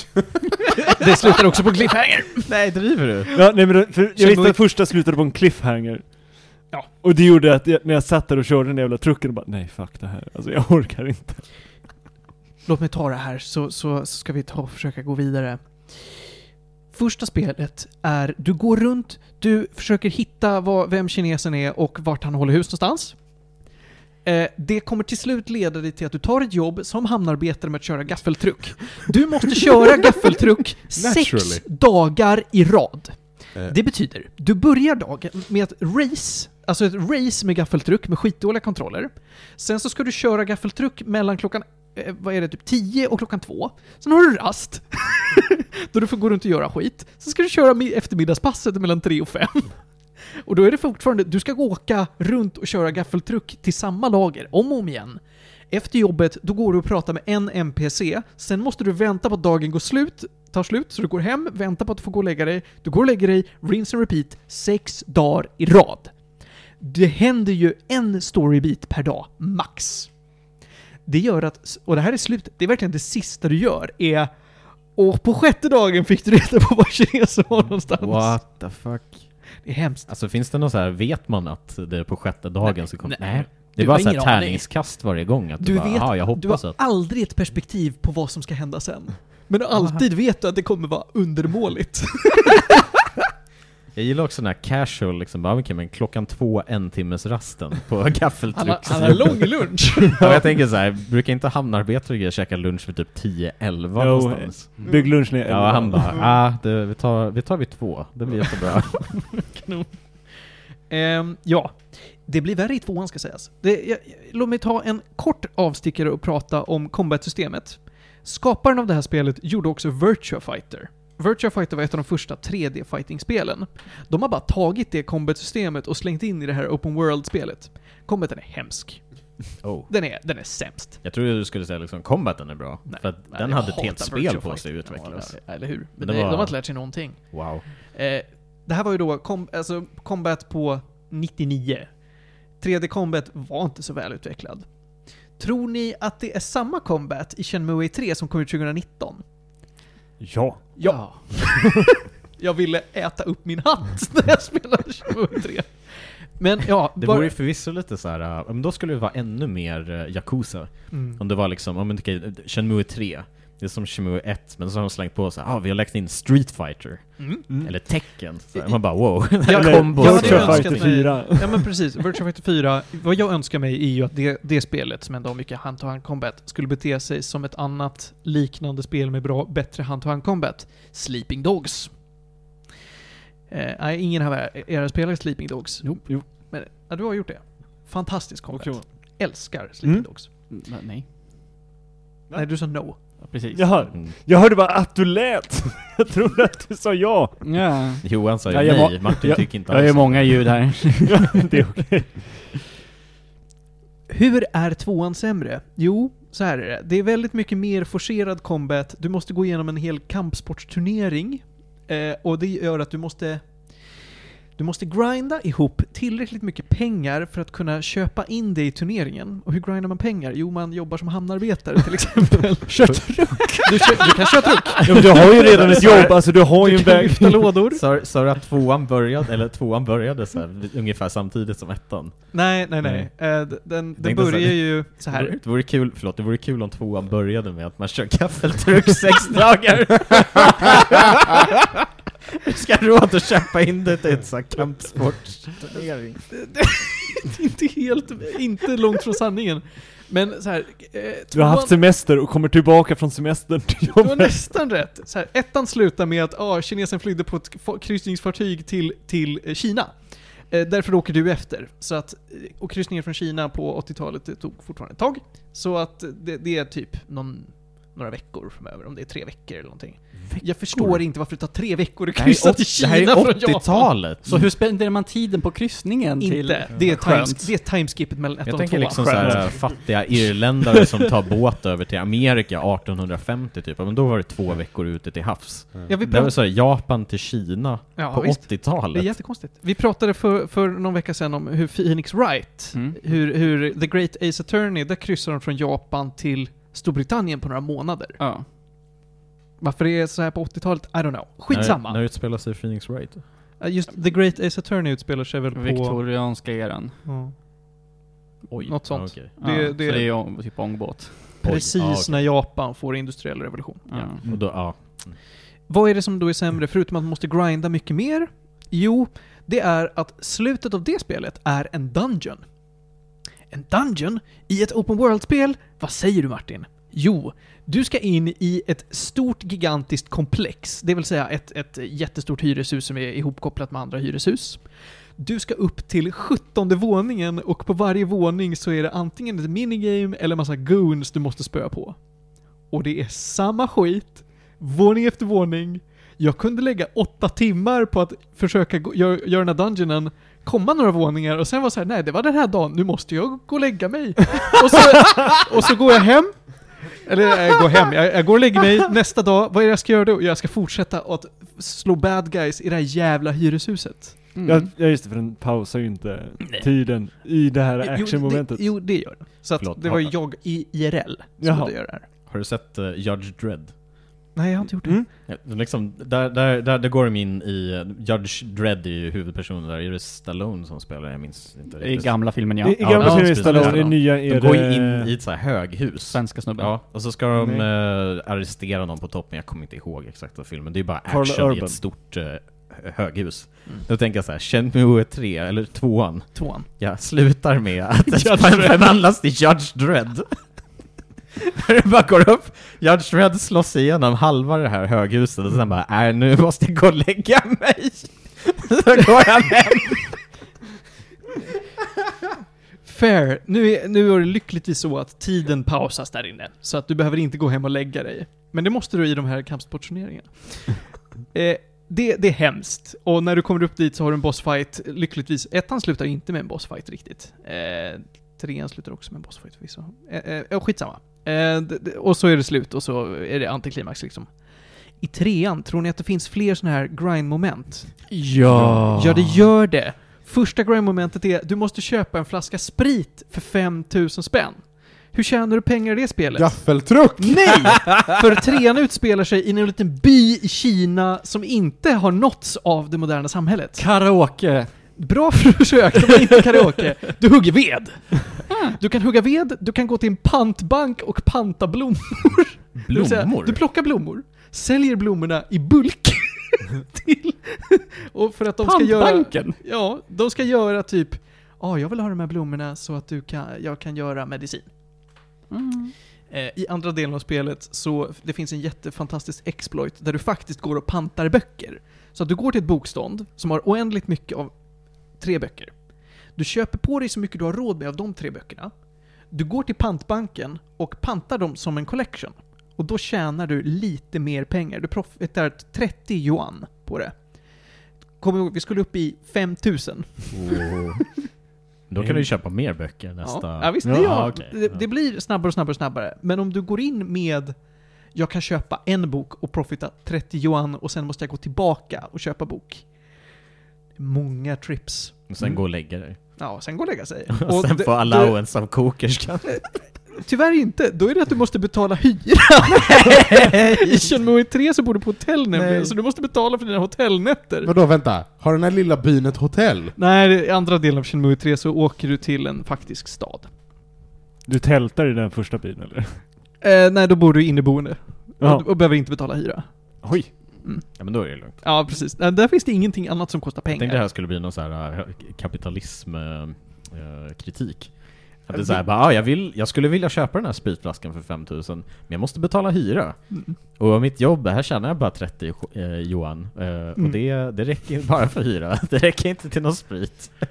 det slutar också på cliffhanger. Nej, driver du? Ja, nej, men det- för jag visste Shenmue- att första slutade på en cliffhanger. Ja. Och det gjorde att jag, när jag satt där och körde den jävla trucken och bara nej fuck det här, alltså jag orkar inte. Låt mig ta det här så, så, så ska vi ta och försöka gå vidare. Första spelet är, du går runt, du försöker hitta vad, vem kinesen är och vart han håller hus någonstans. Eh, det kommer till slut leda dig till att du tar ett jobb som hamnarbetare med att köra gaffeltruck. Du måste köra gaffeltruck sex Naturally. dagar i rad. Eh. Det betyder, du börjar dagen med ett race, alltså ett race med gaffeltruck med skitdåliga kontroller. Sen så ska du köra gaffeltruck mellan klockan, eh, vad är det, typ 10 och klockan 2. Sen har du rast, då du får gå runt och göra skit. Sen ska du köra mi- eftermiddagspasset mellan 3 och 5. Och då är det fortfarande, du ska åka runt och köra gaffeltruck till samma lager, om och om igen. Efter jobbet, då går du och pratar med en NPC, sen måste du vänta på att dagen går slut, tar slut, så du går hem, väntar på att du får gå och lägga dig, du går och lägger dig, rinse and repeat, sex dagar i rad. Det händer ju en storybit per dag, max. Det gör att, och det här är slutet, det är verkligen det sista du gör, är och på sjätte dagen fick du reda på var kinesen var någonstans. What the fuck? Det är hemskt. Alltså finns det någon så här, vet man att det är på sjätte dagen så kommer... nej. Det är Du bara har så här ingen aning. tärningskast varje gång, att du, Du bara, vet- "Aha, jag Du har hoppas att... aldrig ett perspektiv på vad som ska hända sen. Men alltid vet du att det kommer vara undermåligt. Jag gillar också den här casual, liksom, bara, okej, men klockan två, en timmes rasten på gaffeltruck. Han har, han har lång lunch. ja, jag tänker så här, brukar inte hamnarbetare och grejer käka lunch vid typ 10-11 Jo, någonstans? Mm. Bygg lunch ner. Ja, han bara, ah, det, vi, tar, vi tar vid två, det blir jättebra. Ehm, ja, det blir värre i tvåan ska sägas. Det, jag, jag- låt mig ta en kort avstickare och prata om combat-systemet. Skaparen av det här spelet gjorde också Virtua Fighter. Virtua Fighter var ett av de första 3D-fighting-spelen. De har bara tagit det combat-systemet och slängt in i det här Open World-spelet. Combaten är hemsk. Oh. Den är, den är sämst. Jag trodde du skulle säga liksom, combaten är bra, Nej, för att Nej, den jag hade ett hatar helt Virtua spel på sig Fighter. att utvecklas. Ja, eller hur? Men det det- var- De har inte lärt sig någonting. Wow. Eh, Det här var ju då kom, alltså, combat på 99. 3D combat var inte så välutvecklad. Tror ni att det är samma combat i Shenmue 3 som kom ut 2019? Ja. Ja. jag ville äta upp min hatt när jag spelade Shenmue 3. Men ja, Det bara- vore ju förvisso lite så här. äh, men då skulle det vara ännu mer äh, Yakuza. Mm. Om det var liksom, om inte Shenmue 3. Det är som Shenmue 1, men så har de slängt på så här, ah, vi har lagt in Street Fighter. Mm. Eller tecken. Så här, man bara wow. Ja, Eller kombo. Virtua Jag hade ju önskat Fighter mig- 4. Ja men precis, Virtua Fighter 4, vad jag önskar mig är ju att det, det spelet som ändå har mycket hand-to-hand combat skulle bete sig som ett annat liknande spel med bra, bättre hand-to-hand combat. Sleeping Dogs. Eh, nej, ingen av er, er har spelat Sleeping Dogs. Jo, jo. Men, ja, du har gjort det. Fantastisk combat. Okej. Älskar Sleeping Mm. Dogs. Mm, Nej, Nej, du sa no. ja, precis. Jaha, Mm. jag hörde bara att du lät. Jag trodde att du sa ja. Ja. Johan sa ju Jag gör nej, ma- Martin jag- tycker inte Jag gör alls många ljud här. Det är okej. Hur är tvåan sämre? Jo, så här är det. Det är väldigt mycket mer forcerad combat. Du måste gå igenom en hel kampsportsturnering. Eh, och det gör att du måste... Du måste grinda ihop tillräckligt mycket pengar för att kunna köpa in dig i turneringen. Och hur grindar man pengar? Jo, man jobbar som hamnarbetare till exempel. Köttruck! Du, kö- du kan köpa truck, Ja, men du har ju redan ett jobb, alltså du har ju en väg. lyfta lådor. Sa- Sa du att tvåan började, eller tvåan började så här, ungefär samtidigt som ettan? Nej, nej, nej. Eh, d- den den tänkte så här- börjar ju så Det vore- här. Det vore kul, förlåt, det vore kul om tvåan började med att man kör gaffeltruck sex dagar. Du ska ha råd att köpa in det till en sån här kampsportsturnering. inte helt, inte långt från sanningen. Men så här, eh, Du har tvåan- haft semester och kommer tillbaka från semestern till Det var jobbet. nästan rätt. Så här, ettan slutar med att ah, kinesen flydde på ett f- kryssningsfartyg till, till eh, Kina. Eh, därför åker du efter. Så att, eh, och kryssningen från Kina på 80-talet det tog fortfarande ett tag. Så att eh, det, det är typ någon, några veckor framöver, om det är tre veckor eller någonting. Jag förstår inte varför det tar tre veckor att Det här är kryssa till åt- det Kina här är från Japan. 80-talet. Så hur spenderar man tiden på kryssningen till... Inte. Det är, Skönt. times, det är timeskippet mellan ettan Jag och tänker tvåan. liksom så här, fattiga irländare som tar båt över till Amerika 1850 typ, Ja, men då var det två veckor ute till havs. Ja, vi Det var pratar, så här, Japan till Kina ja, på visst. Det är 80-talet. jättekonstigt. Vi pratade för, för någon vecka sedan om hur Phoenix Wright, Mm. hur, hur The Great Ace Attorney, där kryssar de från Japan till Storbritannien på några månader. Ja. Varför det är så här på 80-talet, I don't know. När, Skitsamma. när utspelar sig Phoenix Wright? Eh, Just The Great Ace Attorney utspelar sig väl på... Viktorianska eran. Ja. Oj. Något sånt. okej. Ja, Det- det, det- Så det är om- typ ångbåt. Precis ja, okej. när Japan får industriell revolution. Ja. Och då, ja. Vad är det som då är sämre, förutom att man måste grinda mycket mer? Jo, det är att slutet av det spelet är en dungeon. En dungeon i ett open world-spel? Vad säger du Martin? Jo, du ska in i ett stort gigantiskt komplex, det vill säga ett, ett jättestort hyreshus som är ihopkopplat med andra hyreshus. Du ska upp till 17 våningen och på varje våning så är det antingen ett minigame eller massa goons du måste spöa på. Och det är samma skit, våning efter våning. Jag kunde lägga åtta timmar på att försöka gå, gör, göra den här dungeonen, komma några våningar och sen var så här, nej det var den här dagen, nu måste jag gå och lägga mig. och, så, och så går jag hem. Eller jag går hem, jag, jag går och lägger mig nästa dag, vad är det jag ska göra då? Jag ska fortsätta att slå bad guys i det här jävla hyreshuset. Mm. Ja, ja just det, för den pausar ju inte tiden i det här actionmomentet. Jo, det, jo, det gör den. Så att Förlåt, det var ju hoppa. jag i IRL som Jaha. hade göra det här. Har du sett eh, Judge Dredd? Nej, jag har inte gjort det. Mm. Ja, de liksom, där, där, där, där går de in i... eh, Judge Dredd är ju huvudpersonen där. Är det Stallone som spelar? Jag minns inte I gamla filmen ja. I, i Ja, gamla precis. filmen är Stallone, i Ja. nya är De det... går ju in i ett så här höghus. Svenska snubben. Ja, och så ska de eh, arrestera någon på toppen. Jag kommer inte ihåg exakt vad filmen. Det är bara Carl action i Urban. Mm. ett stort eh, höghus. Då tänker jag så här, Shenmue 3, eller 2an, Tvåan. jag slutar med att man förvandlas till Judge Dredd. Det bara går upp, Judge Dredd slåss igenom halva det här höghuset och sen bara äh, nu måste jag gå och lägga mig. Så går han hem. Fair. Nu är, nu är det lyckligtvis så att tiden pausas där inne. Så att du behöver inte gå hem och lägga dig. Men det måste du i de här kampsportsturneringarna. eh, det, det är hemskt. Och när du kommer upp dit så har du en bossfight. Lyckligtvis, ettan slutar inte med en bossfight riktigt. Eh, trean slutar också med en bossfight förvisso. Eh, eh, skitsamma. Eh, d- d- och så är det slut och så är det antiklimax liksom. I trean, tror ni att det finns fler sådana här grind-moment? Ja. Ja, det gör det. Första grind-momentet är du måste köpa en flaska sprit för 5000 spänn. Hur tjänar du pengar i det spelet? Gaffeltruck! Nej! För trean utspelar sig i en liten by i Kina som inte har nåtts av det moderna samhället. Karaoke. Bra försök, det var inte karaoke. Du hugger ved. Du kan hugga ved, du kan gå till en pantbank och panta blommor. Det vill säga, Blommor? Du plockar blommor, säljer blommorna i bulk. till, och för att de ska göra... Pantbanken. Ja, de ska göra typ Ja, jag vill ha de här blommorna så att du kan, jag kan göra medicin. Eh, I andra delen av spelet så det finns en jättefantastisk exploit där du faktiskt går och pantar böcker. Så att du går till ett bokstånd som har oändligt mycket av tre böcker. Du köper på dig så mycket du har råd med av de tre böckerna. Du går till pantbanken och pantar dem som en collection. Och då tjänar du lite mer pengar. Du profitar 30 yuan på det. Kom ihåg, vi skulle upp i 5000. Då kan du ju köpa mer böcker nästa... Ja, ja visst, det, Ja, gör jag. okej. det, det blir snabbare och snabbare och snabbare. Men om du går in med jag kan köpa en bok och profita 30 yuan och sen måste jag gå tillbaka och köpa bok. Många trips. Och sen gå och lägga dig. Ja, sen gå och lägga sig. Och, sen d- få allowance av kokerskan. d- Tyvärr inte, då är det att du måste betala hyra. I Shenmue 3 så bor du på hotell nämligen, så du måste betala för dina hotellnätter. Vadå, vänta? Har den här lilla byn ett hotell? Nej, i andra delen av Shenmue 3 så åker du till en faktisk stad. Du tältar i den första byn eller? Eh, nej, då bor du inneboende Ja. och, och behöver inte betala hyra. Oj. Ja men då är det lugnt. Ja, precis. Nej, Där finns det ingenting annat som kostar Jag tänkte det pengar. här skulle bli någon så här eh, kapitalism eh, eh, kritik. Att det är såhär bara, ah, jag, vill, jag skulle vilja köpa den här spritflaskan för 5000 men jag måste betala hyra. Mm. Och mitt jobb, här tjänar jag bara 30 eh, Johan. Eh, Mm. Och det, det räcker bara för hyra, det räcker inte till någon sprit.